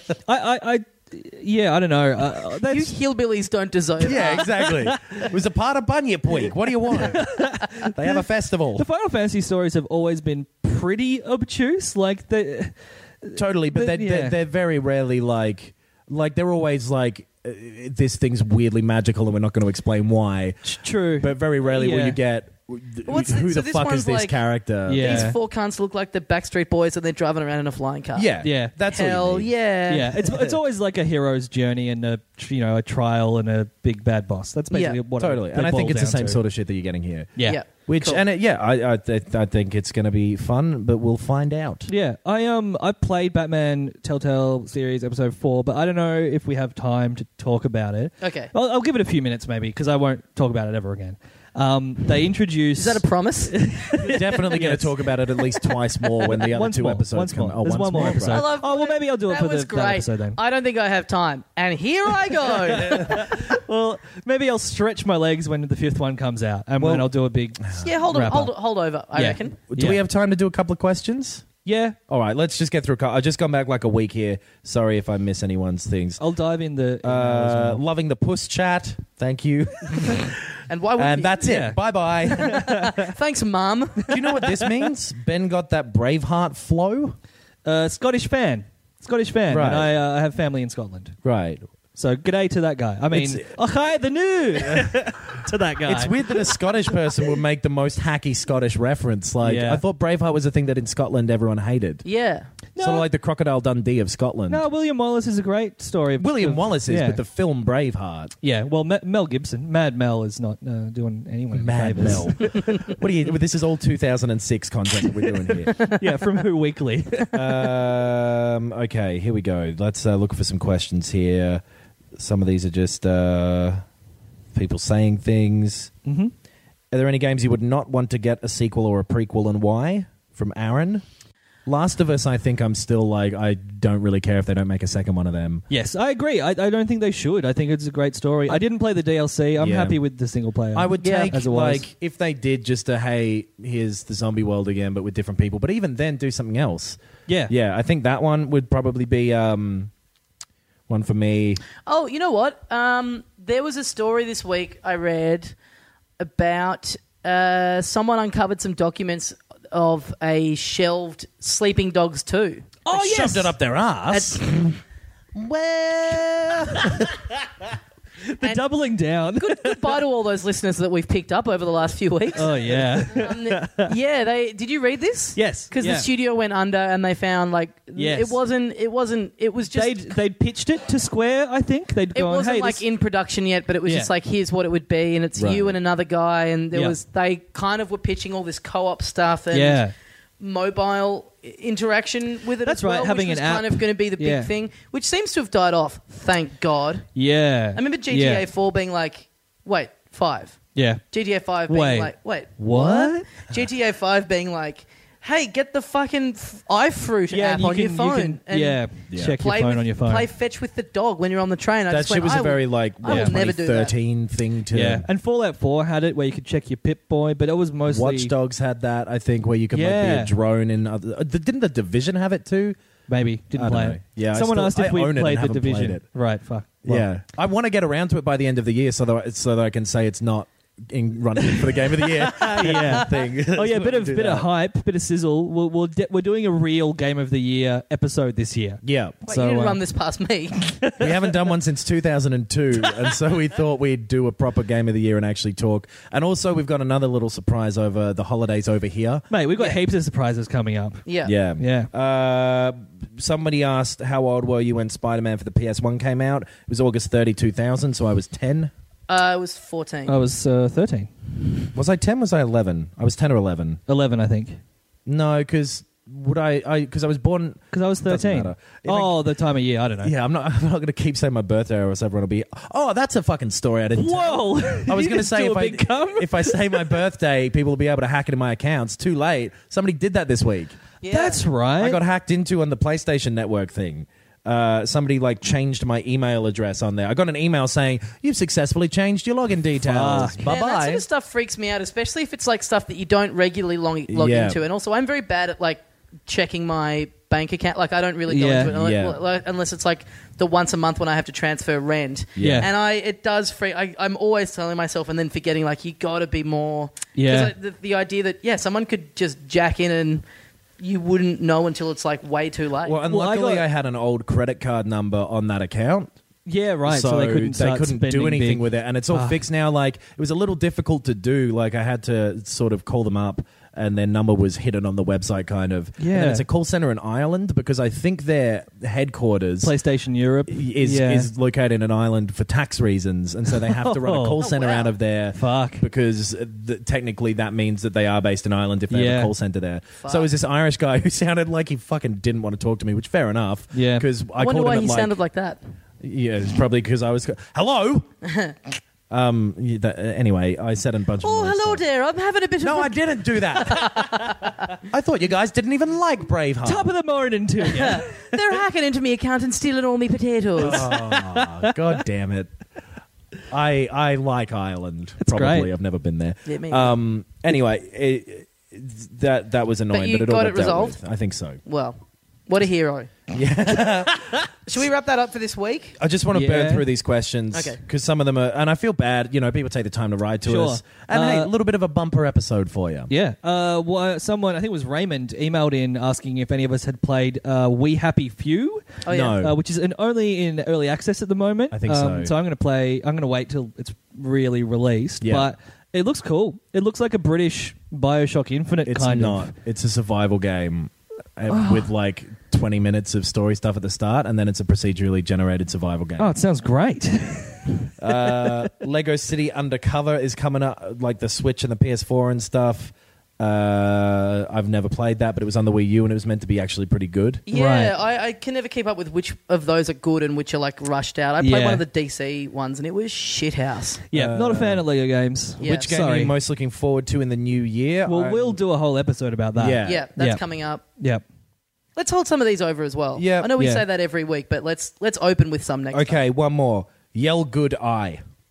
I, I, I, yeah, I don't know. Uh, you that's, hillbillies don't deserve yeah, exactly. it was a part of Bunyip Week. What do you want? they have a festival. the Final Fantasy stories have always been pretty obtuse. Like the Totally, but But, they're, yeah. they're, they're very rarely like, like they're always like, uh, this thing's weirdly magical and we're not going to explain why. true. But very rarely will Yeah. you get th- What's the- who so the this fuck one's is this like- character. Yeah. These four cunts look like the Backstreet Boys and they're driving around in a flying car. yeah, Yeah. That's all you Hell need. yeah. yeah, it's it's always like a hero's journey and a tr- you know a trial and a big bad boss. That's basically Yeah. what it- totally. it And I think boils it's the down same to. sort of shit that you're getting here. Yeah. Yeah. Which Cool. and it, yeah, I I, th- I think it's going to be fun, but we'll find out. Yeah, I um I played Batman Telltale series episode four, but I don't know if we have time to talk about it. Okay. I'll, I'll give it a few minutes maybe because I won't talk about it ever again. Um, they introduce Is that a promise? We're definitely going to talk about it at least twice more when the other Once two more, episodes once come. more. There's once one more right. episode. Oh, well, maybe I'll do it that for the- was that great. episode then. I don't think I have time. And here I go. well, maybe I'll stretch my legs when the fifth one comes out, and Well- then I'll do a big yeah, hold on, Wrap up. hold, hold over. I Yeah. reckon. Do we Yeah. have time to do a couple of questions? yeah. All right, let's just get through. a cou- I've just gone back like a week here. Sorry if I miss anyone's things. I'll dive in the. Uh, loving the puss chat. Thank you. And why would And that's Yeah. it. Bye bye. Thanks, Mum. do you know what this means? Ben got that Braveheart flow. uh, Scottish fan, Scottish fan, Right. and I, uh, I have family in Scotland. Right. So g'day to that guy. I mean, It's- oh hi the new to that guy. It's weird that a Scottish person would make the most hacky Scottish reference. Like Yeah. I thought Braveheart was a thing that in Scotland everyone hated. Yeah. Sort of like the Crocodile Dundee of Scotland. No, William Wallace is a great story. Of, William of- Wallace is, yeah. but the film Braveheart. yeah. Well, Ma- Mel Gibson, Mad Mel, is not uh, doing anyone any favors. what are you? This is all 2006 content that we're doing here. yeah, from Who Weekly. Um, okay, here we go. Let's uh, look for some questions here. Some of these are just uh, people saying things. Mm-hmm. Are there any games you would not want to get a sequel or a prequel, and why? From Aaron. Last of Us, I think I'm still like I don't really care if they don't make a second one of them. yes, I agree. I, I don't think they should. I think it's a great story. I didn't play the DLC. I'm Yeah. happy with the single player. I would Yeah. take As it was. like if they did just a hey, here's the zombie world again, but with different people. But even then, do something else. Yeah. yeah. I think that one would probably be um, one for me. Oh, you know what? Um, there was a story this week I read about uh, someone uncovered some documents of a shelved Sleeping Dogs 2. Oh yes. their ass. Well, The doubling down. goodbye to all those listeners that we've picked up over the last few weeks. Oh yeah. Um, yeah, they did you read this? Yes, because yeah. the studio went under and they found like Yes. it wasn't it wasn't it was just they'd they'd pitched it to Square. I think they'd it gone. wasn't hey, like this- in production yet, but it was Yeah. just like here's what it would be, and it's you Right. and another guy, and there Yeah. was they kind of were pitching all this co-op stuff and Yeah. mobile i- interaction with it. That's as right, well, having which an was kind app. of going to be the big Yeah. thing, which seems to have died off. Thank God. Yeah. I remember GTA Yeah. Four being like, wait, five. Yeah. GTA Five being Wait. like, wait, What? GTA Five being like, hey, get the fucking f- iFruit Yeah, app and you on can- your you phone. can- and yeah, Yeah. check your play phone with- on your phone. Play fetch with the dog when you're on the train. I That just shit went, was I a very will- like I will never do that. 2013 thing to Yeah, and Fallout 4 had it where you could check your Pip Boy, but it was mostly Watch Dogs had that, I think, where you could Yeah. like be a drone and other. uh, Didn't the Division have it too? Maybe I didn't don't play know. it. Yeah, I someone still- asked if I we own it and played the haven't played division. it. Right, fuck. yeah, I want to get around to it by the end of the year, so that I- so that I can say it's not in running for the game of the year. yeah. thing. Oh yeah, bit of Do bit of that. hype, bit of sizzle. We'll, we'll de- we're doing a real game of the year episode this year. Yeah, Wait, So, you didn't uh, run this past me. we haven't done one since 2002, and so we thought we'd do a proper game of the year and actually talk. And also, we've got another little surprise over the holidays over here. Mate, we've got heaps of surprises coming up. yeah. Yeah, Yeah. Uh, somebody asked, "How old were you when Spider-Man for the PS1 came out?" It was August 30, 2000, so I was 10. Uh, I was 14. I was uh, 13. Was I 10? Was I 11? I was 10 or 11. 11, I think. No, because would I? I because I was born. Because I was Doesn't 13. matter. If I- Oh, the time of year, I don't know. Yeah, I'm not. I'm not going to keep saying my birthday, or else everyone will be. Oh, that's a fucking story. I didn't. tell." Whoa! I was You going to just say do if a I, big cum? if I say my birthday, people will be able to hack into my accounts. Too late. Somebody did that this week. Yeah. That's right. I got hacked into on the PlayStation Network thing. Uh, somebody like changed my email address on there. I got an email saying you've successfully changed your login details. Fuck. Bye Man, that sort bye. of stuff freaks me out, especially if it's like stuff that you don't regularly log, log Yeah. into. And also, I'm very bad at like checking my bank account. Like, I don't really go Yeah. into it unless, Yeah. like, unless it's like the once a month when I have to transfer rent. Yeah. And I, it does freak. I, I'm always telling myself and then forgetting, like, you got to be more. 'cause Yeah. I- the, the idea that, yeah, someone could just jack in and you wouldn't know until it's like way too late. well, and Well, I luckily I, got- had an old credit card number on that account. yeah, right. So, they couldn't, start couldn't spending do anything big. Ah. with it, and it's all fixed now. Like it was a little difficult to do. Like I had to sort of call them up, and their number was hidden on the website, kind of. And then Yeah. it's a call center in Ireland because I think their headquarters PlayStation Europe is yeah. is located in an island for tax reasons, and so they have to run a Oh. call center wow. out of there. Fuck. because th- technically that means that they are based in Ireland if they have Yeah. a call center there. So it was this Irish guy who sounded like he fucking didn't want to talk to me, which fair enough. Yeah. because I, I wonder called why him he at, sounded like that. yeah, it's probably because I was go- hello. um. yeah, that- uh, anyway, I said a bunch of. Oh, more hello stuff. there. I'm having a bit No, of. I didn't do that. I thought you guys didn't even like Braveheart. Top of the morning to you. They're hacking into me account and stealing all me potatoes. Oh, God damn it. I I like Ireland. probably great. I've never been there. Yeah, me neither. um. Anyway, it, it- that that was annoying, you but, it got all got it dealt with. resolved? I think so. Well, what a hero. Yeah. Should we wrap that up for this week? I just want to Yeah. burn through these questions Okay. because some of them are, and I feel bad. You know, people take the time to write to Sure. us, and hey, Uh, a little bit of a bumper episode for you. Yeah. Uh, wha- someone, I think it was Raymond, emailed in asking if any of us had played uh, We Happy Few, Oh, yeah. No. uh, which is an, only in early access at the moment. Um, I think so. So I'm going to play, I'm going to wait till it's really released. Yeah. But it looks cool. It looks like a British Bioshock Infinite It's kind not. of. It's a survival game. uh, Oh. with like 20 minutes of story stuff at the start, and then it's a procedurally generated survival game. Oh, it sounds great. Uh, Lego City Undercover is coming up, like the Switch and the PS4 and stuff. Uh, I've never played that, but it was on the Wii U and it was meant to be actually pretty good. Yeah, Right. I, I can never keep up with which of those are good and which are like rushed out. I played Yeah. one of the DC ones and it was shit house. Yeah, not a fan of Lego games. Yeah. Uh, Which game are Sorry. you most looking forward to in the new year? Well, I'm- we'll do a whole episode about that. Yeah. Yeah, that's Yeah. coming up. Yep. Let's hold some of these over as well. Yeah, I know we yeah. say that every week, but let's let's open with some next. time. Okay, one more. Yell good eye.